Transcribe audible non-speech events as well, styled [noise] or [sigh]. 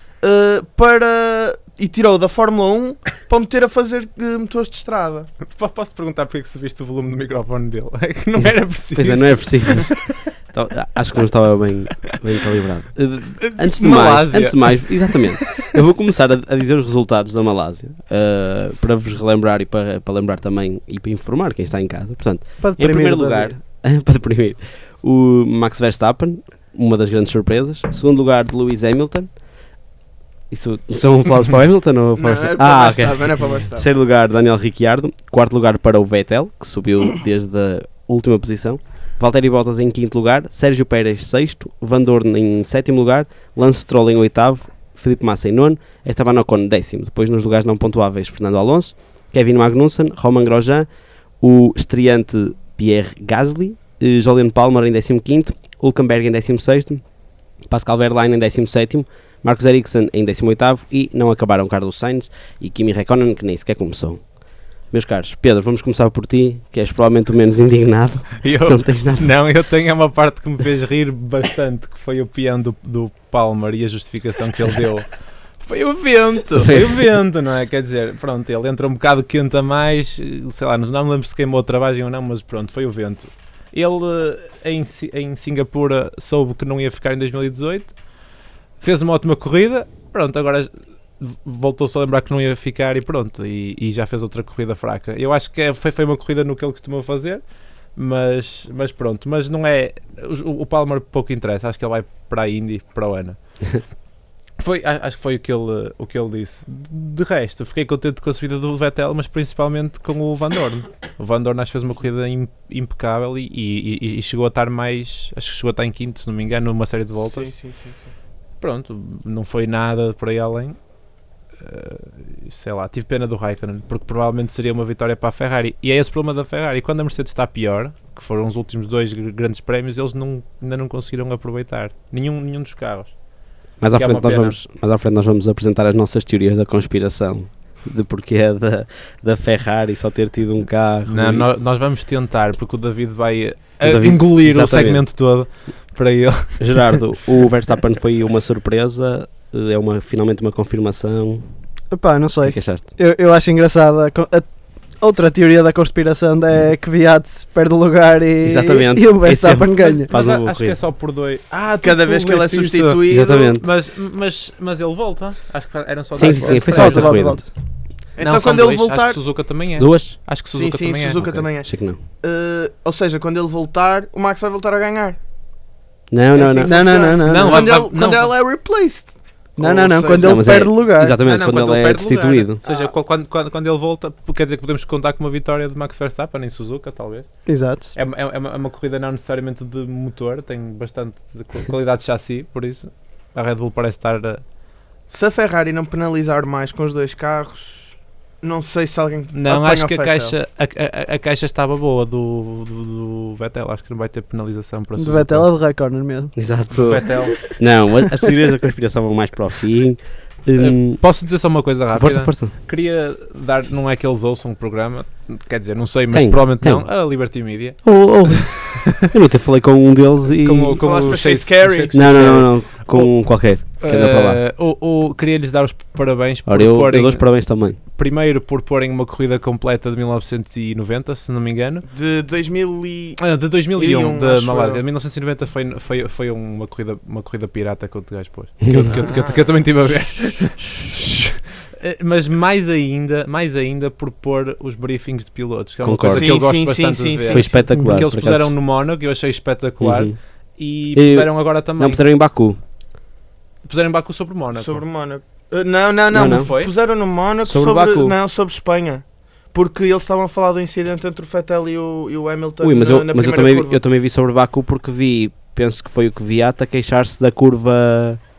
uh, para. e tirou da Fórmula 1 para meter a fazer uh, motores de estrada. Po- Posso perguntar porque é que subiste o volume do microfone dele? [laughs] É que não era preciso. pois é, não é preciso. Então, a- Acho que não estava bem, bem calibrado. Eh, Antes de, mais, Malásia. antes de mais, exatamente. Eu vou começar a, a dizer os resultados da Malásia eh, para vos relembrar e para, para lembrar também e para informar quem está em casa. Portanto, Para Em primeiro lugar, [laughs] para deprimir, o Max Verstappen, uma das grandes surpresas. Segundo lugar, de Lewis Hamilton. Isso são aplausos para o Hamilton ou para o não, Verstappen? é para Ah, o ok. Verstappen, não é para o Verstappen. Terceiro lugar, Daniel Ricciardo. Quarto lugar para o Vettel, que subiu desde a última posição. Valtteri Bottas em quinto lugar. Sérgio Pérez, sexto. Van Dorn em sétimo lugar. Lance Stroll em oitavo. Felipe Massa em nono. Esteban Ocon, décimo. Depois, nos lugares não pontuáveis, Fernando Alonso, Kevin Magnussen, Roman Grosjean, o estreante Pierre Gasly, eh, Julian Palmer em 15º, Hulkenberg em 16º, Pascal Wehrlein em 17º, Marcos Ericsson em 18º e não acabaram Carlos Sainz e Kimi Räikkönen que nem sequer começou. Meus caros, Pedro, vamos começar por ti, que és provavelmente o menos [laughs] indignado, não Eu, tens nada. não, eu tenho uma parte que me fez rir bastante, que foi o peão do, do Palmer e a justificação que ele [laughs] deu. Foi o vento, foi o vento, não é? Quer dizer, pronto, ele entra um bocado quente a mais, sei lá, não me lembro se queimou a travagem ou não, mas pronto, foi o vento. Ele eh, em, Si- em Singapura soube que não ia ficar em 2018, fez uma ótima corrida, pronto, agora v- voltou-se a lembrar que não ia ficar e pronto, e, e já fez outra corrida fraca. Eu acho que é- foi, foi uma corrida no que ele costuma fazer, mas, mas pronto, mas não é. O, o Palmer pouco interessa, acho que ele vai para a Indy para o ano. Foi, a- acho que foi o que, ele, o que ele disse. De resto, fiquei contente com a subida do Vettel, mas principalmente com o Van Dorn. O Van Dorn acho que fez uma corrida im- impecável e, e- e- e chegou a estar mais. Acho que chegou a estar em quinto, se não me engano, numa série de voltas. Sim, sim, sim, sim. pronto, não foi nada por aí além. Eh, sei lá, tive pena do Raikkonen, porque provavelmente seria uma vitória para a Ferrari. E é esse o problema da Ferrari. Quando a Mercedes está pior, que foram os últimos dois gr- grandes prémios, eles não, ainda não conseguiram aproveitar nenhum, nenhum dos carros. Mais à, Que é frente uma nós pena. vamos, mais à frente nós vamos apresentar as nossas teorias da conspiração de porque é da, da Ferrari só ter tido um carro. Não, e- nó- nós vamos tentar, porque o David vai eh, David, engolir o exatamente. segmento todo para ele. [laughs] Gerardo, o Verstappen foi uma surpresa, é uma, finalmente uma confirmação. Epá, não O que é sei. que achaste? Eu, eu acho engraçada. a co- a- outra teoria da conspiração é que Viat perde o lugar e, Hum. Exatamente. e o É sempre- [laughs] Verstappen ganha. Faz Mas uma boa acho que é corrida. só por dois. Ah, tu- Cada tu vez que ele é leste isto. substituído. Exatamente. Mas, mas, mas ele volta. Acho que eram só Sim, dois sim, sim, votos. foi só outra Volta, volta, corrida. volta. Então, Não, são quando ele dois. Acho voltar. que Suzuka também é. Duas? Acho que Sim, Suzuka sim, também Suzuka Ok, também é. Achei que não. eh, ou seja, quando ele voltar, o Max vai voltar a ganhar. Não, não, assim não. que Não, não, funciona. não, não. Não, Não, Quando, vai- ele, vai- quando não. ele é replaced. não, não, Ou quando seja, Não, ele mas é- perde o lugar. é. Exatamente, Não, não, quando, ele é perde lugar. destituído. Ou seja, qu- quando, quando, quando ele volta, p- quer dizer que podemos contar com uma vitória de Max Verstappen em Suzuka, talvez. Exato. É, uma- é, uma- é uma corrida não necessariamente de motor, tem bastante de qu- qualidade de chassi, por isso. A Red Bull parece estar. eh, a- Se a Ferrari não penalizar mais com os dois carros, não sei se alguém. Não, apanha acho o que a Vettel. caixa, a, a- a- a caixa estava boa do, do, do Vettel. Acho que não vai ter penalização para Do Suzuka. é Vettel ou do Raikkonen mesmo. [laughs] Exato. Do Vettel. Não, as as teorias da conspiração vão mais para o fim. Hum, Posso dizer só uma coisa É, rápida? força, força. Queria dar, não é que eles ouçam o programa, quer dizer, não sei, mas Quem? provavelmente Quem? não, a Liberty Media. Ou- ou- [laughs] Eu não te falei com um deles e. Como, como Falaste o para Chase Chase Carey. Chase Não, não, Carey. não, não. Com um qualquer. que anda para lá. Eh, o- o- Queria-lhes dar os parabéns por Ora, eu, eu porem, dou os parabéns também. primeiro por porem uma corrida completa de 1990, se não me engano. De 2000 e. Ah, de 2001, 2001, da acho Malásia. eu. 1990 foi, foi, foi uma, corrida, uma corrida pirata que outro gajo pôs. Que eu, que eu- que eu- que eu também estive a ver. [laughs] Eh, Mas mais ainda, mais ainda por pôr os briefings de pilotos, que é uma Concordo. coisa que eu Sim, gosto sim, bastante sim, de ver. [laughs] sim, Foi sim. espetacular. que eles por acaso. puseram no Mónaco, eu achei espetacular. Uhum. E E- puseram agora também. Não, puseram em Baku. Puseram em Baku sobre Mónaco. Sobre Mónaco. Uh, não, Não, não, não, não. Foi? Puseram no Mónaco Sobre sobre, Baku. não, sobre Espanha. Porque eles estavam a falar do incidente entre o Fettel e o, e o Hamilton Ui, mas, na, eu, na mas eu, primeira também, curva. eu também vi sobre Baku porque vi, penso que foi o que Viata queixar-se da curva